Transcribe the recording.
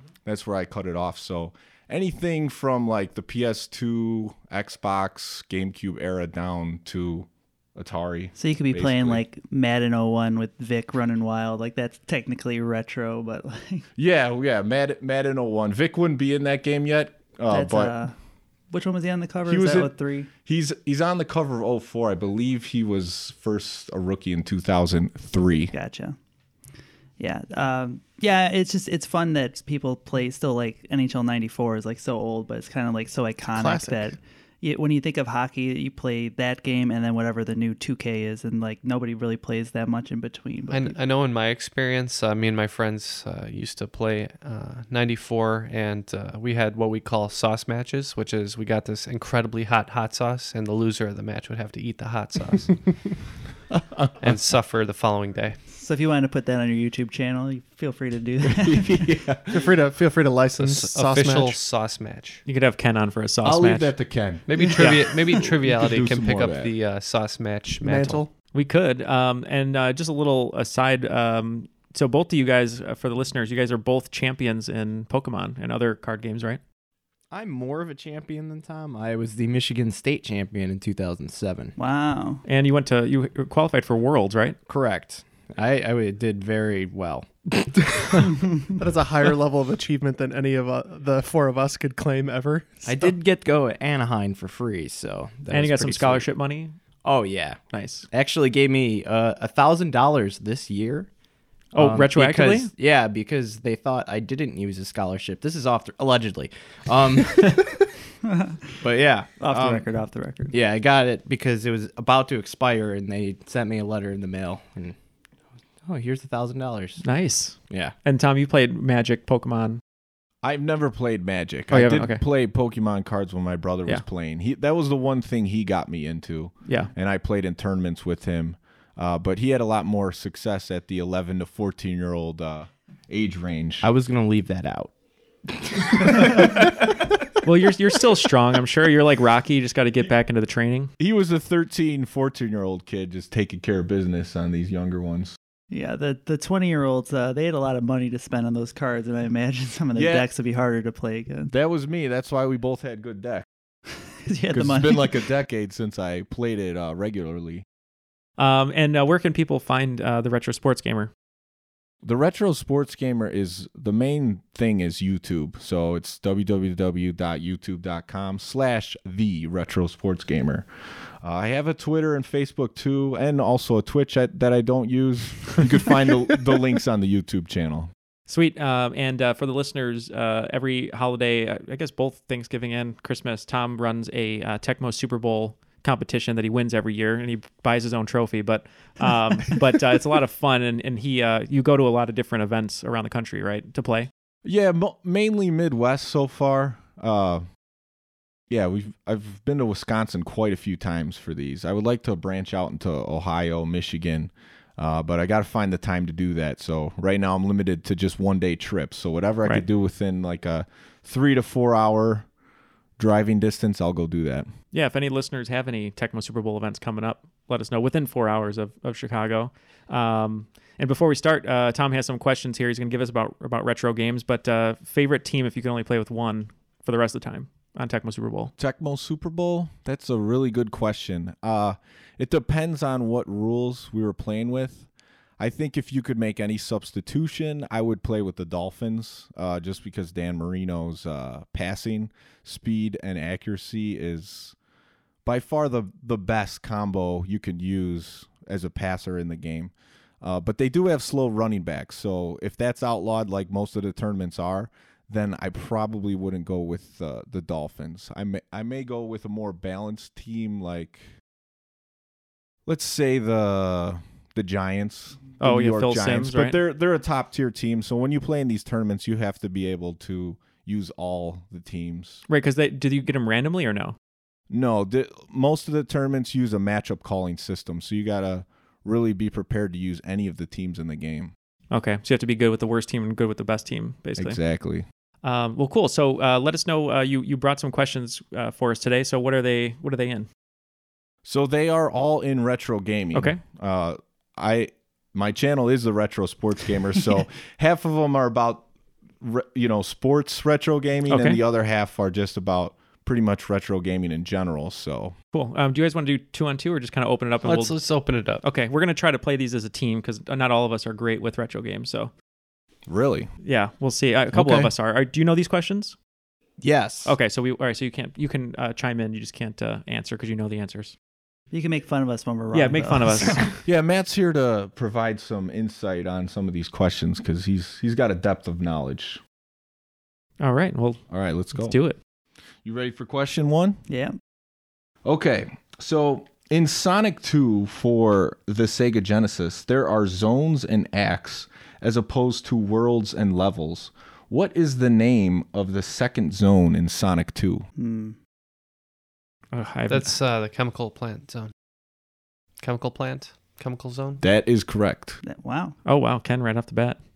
That's where I cut it off. So anything from like the PS2, Xbox, GameCube era down to Atari. So you could be playing like Basically. Madden 01 with Vic running wild. Like that's technically retro, but like Yeah, yeah, Mad Madden 01. Vic wouldn't be in that game yet, uh, that's but. uh which one was he on the cover? He Is was that in- what three? He's he's on the cover of 04. I believe he was first a rookie in 2003. Gotcha. Yeah. Um yeah, it's just it's fun that people play still like NHL ninety four is like so old, but it's kinda like so iconic classic. that you, when you think of hockey, you play that game and then whatever the new 2K is, and like nobody really plays that much in between. But I, I know in my experience, uh, me and my friends uh, used to play uh, 94, and uh, we had what we call sauce matches, which is we got this incredibly hot hot sauce, and the loser of the match would have to eat the hot sauce and suffer the following day. so if you wanted to put that on your YouTube channel, you feel free to do that. Feel free to feel free to The license s- sauce official match. sauce match. You could have Ken on for a sauce I'll match. leave that to Ken. Maybe trivia. Maybe triviality do can some pick more of up that. the uh, sauce match mantle. mantle. we could. Um, and uh, just a little aside. Um, so both of you guys, uh, for the listeners, you guys are both champions in Pokemon and other card games, right? I'm more of a champion than Tom. I was the Michigan State champion in 2007. wow. And you went to you qualified for Worlds, right? Correct. I, I did very well. That is a higher level of achievement than any of uh, the four of us could claim ever. I did get to go at Anaheim for free, so that and was you got some pretty sweet. scholarship money. Oh yeah, Nice. uh, actually gave me a thousand dollars this year Um, Oh, retroactively? because- yeah, because they thought I didn't use a scholarship. This is off the, allegedly. Um, but yeah, Off the um, record, off the record. Yeah, I got it because it was about to expire, and they sent me a letter in the mail. And oh, here's a thousand dollars. Nice. Yeah. And Tom, you played Magic Pokemon. I've never played Magic. Oh, you I haven't? did Okay. play Pokemon cards when my brother Yeah. was playing. He that was the one thing he got me into. Yeah. and I played in tournaments with him. Uh, but he had a lot more success at the 11 to 14 year old uh, age range. I was gonna leave that out. Well, you're you're still strong. I'm sure you're like Rocky. You just got to get back into the training. He was a 13, 14 year old kid just taking care of business on these younger ones. Yeah, the the twenty year olds uh, they had a lot of money to spend on those cards, and I imagine some of their Yeah. decks would be harder to play against. That was me. That's why we both had good decks. 'Cause you had the Because it's money. been like a decade since I played it uh, regularly. Um, and uh, where can people find uh, the Retro Sports Gamer? The retro sports gamer is the main thing is YouTube. So it's www.youtube.com slash the retro sports gamer. Uh, I have a Twitter and Facebook too, and also a Twitch I, that I don't use. You could find the, the links on the YouTube channel. Sweet. Um, and uh, for the listeners, uh, every holiday, uh, I I guess both Thanksgiving and Christmas, Tom runs a uh, Tecmo Super Bowl competition that he wins every year, and he buys his own trophy. But um, but uh, it's a lot of fun, and and he uh, you go to a lot of different events around the country, right, to play. Yeah, mo- mainly Midwest so far. Uh, yeah, we've I've been to Wisconsin quite a few times for these. I would like to branch out into Ohio, Michigan, uh, but I got to find the time to do that. So right now I'm limited to just one day trips. So whatever I Right. could do within like a three to four hour driving distance, I'll go do that. Yeah, if any listeners have any Tecmo Super Bowl events coming up, let us know within four hours of, of Chicago. Um, and before we start, uh, Tom has some questions here. He's going to give us about about retro games, but uh, favorite team if you can only play with one for the rest of the time on Tecmo Super Bowl. Tecmo Super Bowl? That's a really good question. Uh, it depends on what rules we were playing with. I think if you could make any substitution, I would play with the Dolphins uh, just because Dan Marino's uh, passing speed and accuracy is by far the, the best combo you could use as a passer in the game. Uh, but they do have slow running backs. So if that's outlawed, like most of the tournaments are, then I probably wouldn't go with uh, the Dolphins. I may, I may go with a more balanced team, like let's say the the Giants. the Oh, New yeah, York Phil Giants, Simms, but right? they're they're a top tier team. So when you play in these tournaments, you have to be able to use all the teams. Right, because did you get them randomly or no? No, the, most of the tournaments use a matchup calling system, so you gotta really be prepared to use any of the teams in the game. Okay, so you have to be good with the worst team and good with the best team, basically. Exactly. Um, well, cool. So uh, let us know. Uh, you you brought some questions uh, for us today. So what are they? What are they in? So they are all in retro gaming. Okay. Uh, I my channel is the retro sports gamer, so half of them are about re- you know sports retro gaming, Okay. and the other half are just about pretty much retro gaming in general. So Cool. Um, do you guys want to do two on two or just kind of open it up? And Let's we'll... let's open it up. Okay, we're gonna try to play these as a team because not all of us are great with retro games. So really, yeah, we'll see. Uh, A couple of Okay. us are. are. Do you know these questions? Yes. Okay, so we all right. So you can't you can uh, chime in. You just can't uh, answer because you know the answers. you can make fun of us when we're wrong. yeah, make though. fun of us. yeah, Matt's here to provide some insight on some of these questions because he's he's got a depth of knowledge. all right. Well, All right, let's go. let's do it. You ready for question one? yeah, Okay, so in Sonic 2 for the Sega Genesis, there are zones and acts as opposed to worlds and levels. What is the name of the second zone in Sonic 2? Hmm. Ugh, I haven't- That's uh, the chemical plant zone. Chemical plant, chemical zone. That is correct. That- wow. oh wow, Ken right off the bat.